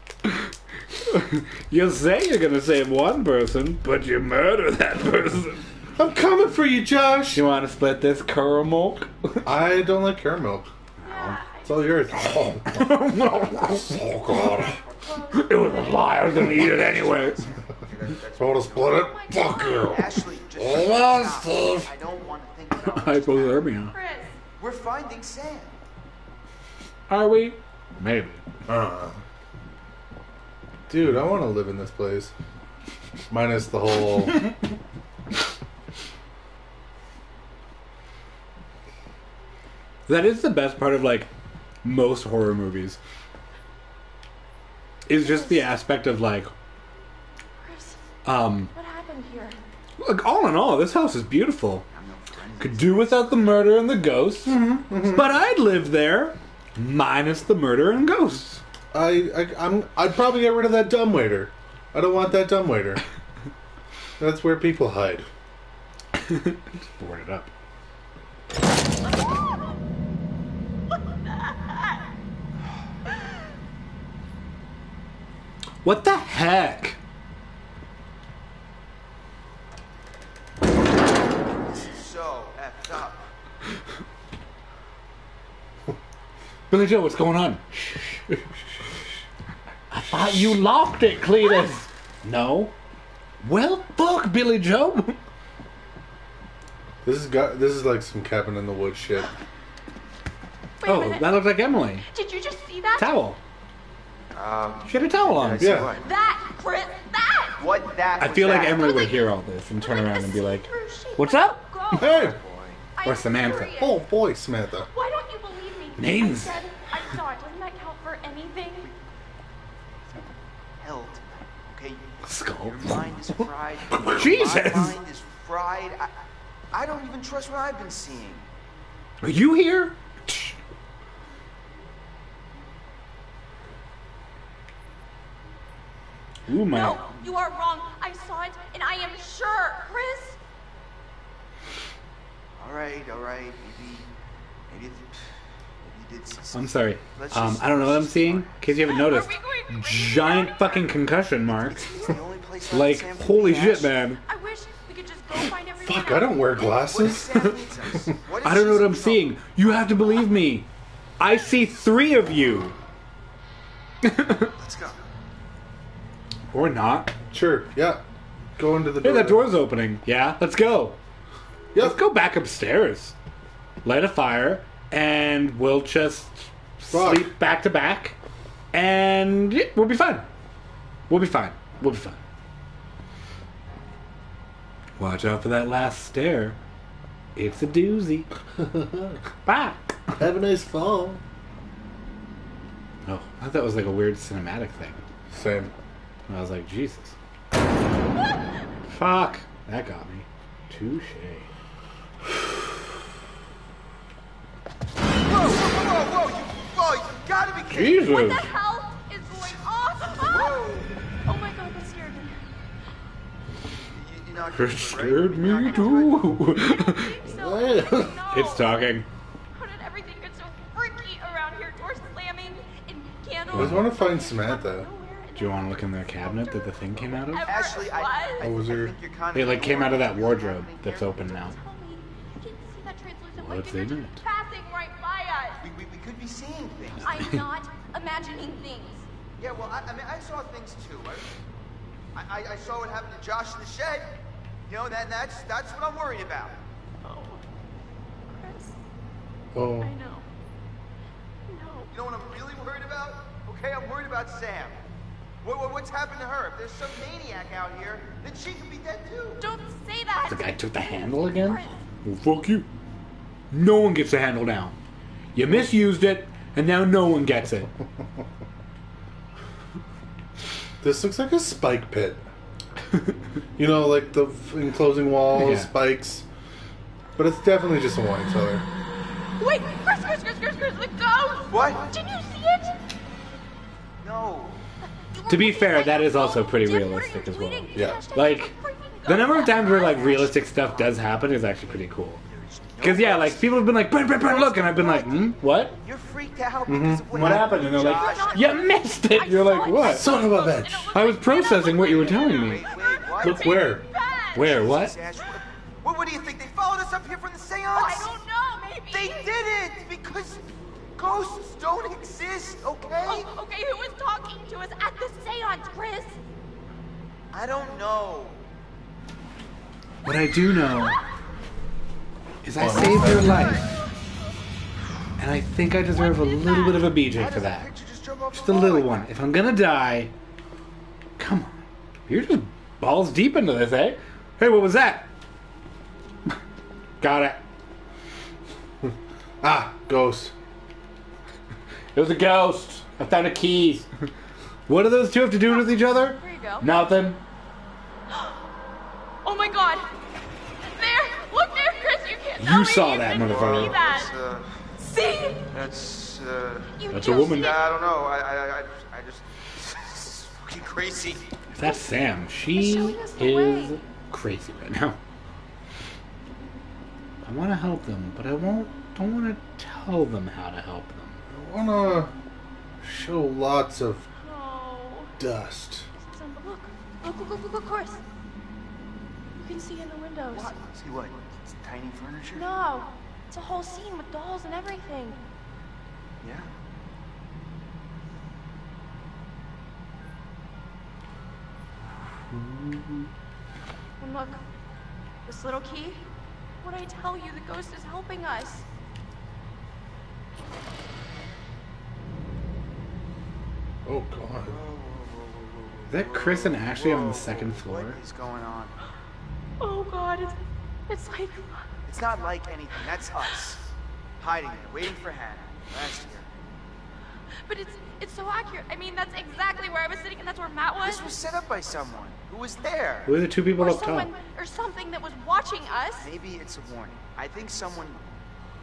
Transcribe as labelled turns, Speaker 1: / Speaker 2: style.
Speaker 1: you say you're gonna save one person, but you murder that person.
Speaker 2: I'm coming for you, Josh.
Speaker 1: You want to split this caramel?
Speaker 2: I don't like caramel. It's all yours.
Speaker 1: Oh, oh god. It was a lie, I was gonna eat it anyway.
Speaker 2: Want to split it? Fuck you.
Speaker 3: Ashley, just
Speaker 4: Hold on. Steve.
Speaker 3: I don't want to think about it.
Speaker 1: Hypothermia.
Speaker 5: Chris.
Speaker 3: We're finding Sam.
Speaker 1: Are we? Maybe.
Speaker 2: Uh, dude, I want to live in this place. Minus the whole.
Speaker 1: That is the best part of like most horror movies. Is just the aspect of like,
Speaker 5: Chris,
Speaker 1: um,
Speaker 5: what happened here?
Speaker 1: like all in all, this house is beautiful.
Speaker 3: I'm no
Speaker 1: Could do without the murder and the ghosts, but I'd live there, minus the murder and ghosts.
Speaker 2: I, I I'm I'd probably get rid of that dumb waiter. I don't want that dumb waiter. That's where people hide.
Speaker 1: Just Board it up. What the heck?
Speaker 3: So effed up.
Speaker 1: Billy Joe, what's going on? I thought you locked it, Cletus. No. Well, fuck, Billy Joe.
Speaker 2: This is got this is like some cabin in the woods shit.
Speaker 5: Wait
Speaker 1: Oh, that looks like Emily.
Speaker 5: Did you just see that?
Speaker 1: Towel.
Speaker 3: Um,
Speaker 1: She had a towel on.
Speaker 3: see
Speaker 2: Yeah.
Speaker 5: That, Chris, that!
Speaker 3: What that
Speaker 1: I
Speaker 3: was
Speaker 1: feel like
Speaker 3: that?
Speaker 1: Emily would hear all this and turn
Speaker 5: Like
Speaker 1: around and be like, "What's up?"
Speaker 2: Hey!
Speaker 5: I'm
Speaker 1: Or Samantha.
Speaker 5: serious.
Speaker 2: Oh boy, Samantha.
Speaker 5: Why don't you believe me?
Speaker 1: Names.
Speaker 5: I said I saw it. Doesn't that count for anything?
Speaker 3: Held. Okay,
Speaker 1: Skull.
Speaker 3: your mind is fried.
Speaker 1: Jesus.
Speaker 3: My mind is fried. I, I don't even trust what I've been seeing.
Speaker 1: Are you here? Ooh, my.
Speaker 5: No, you are wrong. I saw it, and I am sure, Chris.
Speaker 3: All right, all right. Maybe, maybe,
Speaker 1: I'm sorry.
Speaker 3: Let's
Speaker 1: Um, I don't know what I'm seeing. In case you haven't noticed,
Speaker 5: Are we going-
Speaker 1: giant fucking concussion marks.
Speaker 3: It's the only place I
Speaker 1: Like, holy
Speaker 3: be,
Speaker 1: shit, man.
Speaker 5: I wish we could just go find
Speaker 2: Fuck, I don't wear glasses.
Speaker 3: Sam needs us? What if
Speaker 1: I don't know what I'm
Speaker 3: trouble?
Speaker 1: seeing. You have to believe me. I see three of you.
Speaker 3: Let's go.
Speaker 1: Or not.
Speaker 2: Sure, yeah. Go into the
Speaker 1: Hey,
Speaker 2: door.
Speaker 1: that door's opening. Yeah, let's go.
Speaker 2: Yep.
Speaker 1: Let's go back upstairs. Light a fire, and we'll just
Speaker 2: Fuck.
Speaker 1: sleep back to back, and yeah, we'll be fine. We'll be fine. We'll be fine. Watch out for that last stair. It's a doozy. Bye.
Speaker 2: Have a nice fall.
Speaker 1: Oh, I thought that was like a weird cinematic thing.
Speaker 2: Same.
Speaker 1: And I was like, Jesus. Fuck. That got me. Touche.
Speaker 3: gotta be kidding!
Speaker 1: Jesus.
Speaker 5: What the hell is going on? Ah! Oh my god, that scared me.
Speaker 3: You,
Speaker 1: It
Speaker 3: right?
Speaker 1: scared me
Speaker 3: gonna do it.
Speaker 1: too.
Speaker 5: So. No.
Speaker 1: it's talking.
Speaker 5: How did everything get so freaky around here? Doors slamming and
Speaker 2: I
Speaker 5: candles.
Speaker 2: just want to find Samantha.
Speaker 1: Do you want to look in the cabinet that the thing came out of?
Speaker 3: Ashley, I, I,
Speaker 2: Oh, was there-
Speaker 1: It like came out of that wardrobe that's open now.
Speaker 5: Tell me, you didn't see that translucent
Speaker 1: What's in it?
Speaker 3: Could be seeing things.
Speaker 5: I'm not imagining things.
Speaker 3: Yeah, well, I, I mean, I saw things too. I, I, I saw what happened to Josh in the shed. You know, that, that's that's what I'm worried about.
Speaker 5: Oh, Chris,
Speaker 2: Oh.
Speaker 5: I know. No.
Speaker 3: You know what I'm really worried about? Okay, I'm worried about Sam. What, what, what's happened to her? If there's some maniac out here, then she could be dead too.
Speaker 5: Don't say that.
Speaker 1: The guy took the handle again?
Speaker 5: Chris,
Speaker 1: Well, fuck you. No one gets the handle now. You misused it, and now no one gets it.
Speaker 2: This looks like a spike pit. you know, like the enclosing walls,
Speaker 1: Yeah.
Speaker 2: spikes. But it's definitely just a wine cellar.
Speaker 5: Wait, Chris, Chris, Chris, Chris, Chris, the ghost!
Speaker 3: What?
Speaker 5: Did you see it?
Speaker 3: No.
Speaker 1: To be fair, that is also pretty
Speaker 5: dim. What are
Speaker 1: realistic as well.
Speaker 2: Yeah.
Speaker 1: Like, The number of times where like realistic stuff does happen is actually pretty cool. Because yeah, like people have been like, Brent, Brent, Brent, look, and I've been like, hmm, what?
Speaker 3: You're freaked out because of what,
Speaker 1: What happened? And they're like,
Speaker 3: Josh.
Speaker 1: you missed it. You're like, what?
Speaker 2: Son of a bitch.
Speaker 1: I was processing what you were telling me.
Speaker 3: Wait, wait.
Speaker 2: Look where?
Speaker 1: Where? What?
Speaker 3: What, what do you think? They followed us up here from the seance?
Speaker 5: I don't know, maybe.
Speaker 3: They didn't because ghosts don't exist, okay?
Speaker 5: Oh, okay, who was talking to us at the seance, Chris?
Speaker 3: I don't know.
Speaker 1: What I do know is I saved your life. And I think I deserve a little bit of a BJ for
Speaker 3: that just jump off
Speaker 1: Just
Speaker 3: the
Speaker 1: a little one. If I'm gonna die, come on. You're just balls deep into this, eh? Hey, what was that? Got it.
Speaker 2: Ah, ghost.
Speaker 1: It was a ghost. I found a keys. what do those two have to do with each other?
Speaker 5: There you go.
Speaker 1: Nothing.
Speaker 5: Oh my god. There! Look there, Chris, you me
Speaker 1: saw that, motherfucker.
Speaker 5: See
Speaker 3: That's,
Speaker 5: that?
Speaker 3: uh,
Speaker 5: See?
Speaker 3: that's, uh,
Speaker 1: That's a woman.
Speaker 5: see?
Speaker 3: I don't know. I, I, I, I just, it's fucking crazy.
Speaker 1: That's Sam. She
Speaker 5: He's showing us the
Speaker 1: is
Speaker 5: way.
Speaker 1: crazy right now. I want to help them, but I won't. Don't want to tell them how to help them.
Speaker 2: I wanna show lots of
Speaker 5: Oh.
Speaker 2: dust.
Speaker 5: Look, look, look, look, look, of course. You can see in the windows.
Speaker 3: What? See what? It's tiny furniture?
Speaker 5: No, it's a whole scene with dolls and everything.
Speaker 3: Yeah.
Speaker 5: And look, this little key. What I tell you, the ghost is helping us.
Speaker 2: Oh god.
Speaker 1: Is that Chris and Ashley on the second floor?
Speaker 3: What is going on?
Speaker 5: Oh God, it's, it's like
Speaker 3: It's not like anything. That's us. Hiding there, waiting for Hannah. Last year.
Speaker 5: But it's it's so accurate. I mean, that's exactly where I was sitting, and that's where Matt was.
Speaker 3: This was set up by someone who was there.
Speaker 1: Who are the two people
Speaker 5: or
Speaker 1: up top?
Speaker 5: someone or something that was watching us.
Speaker 3: Maybe it's a warning. I think someone.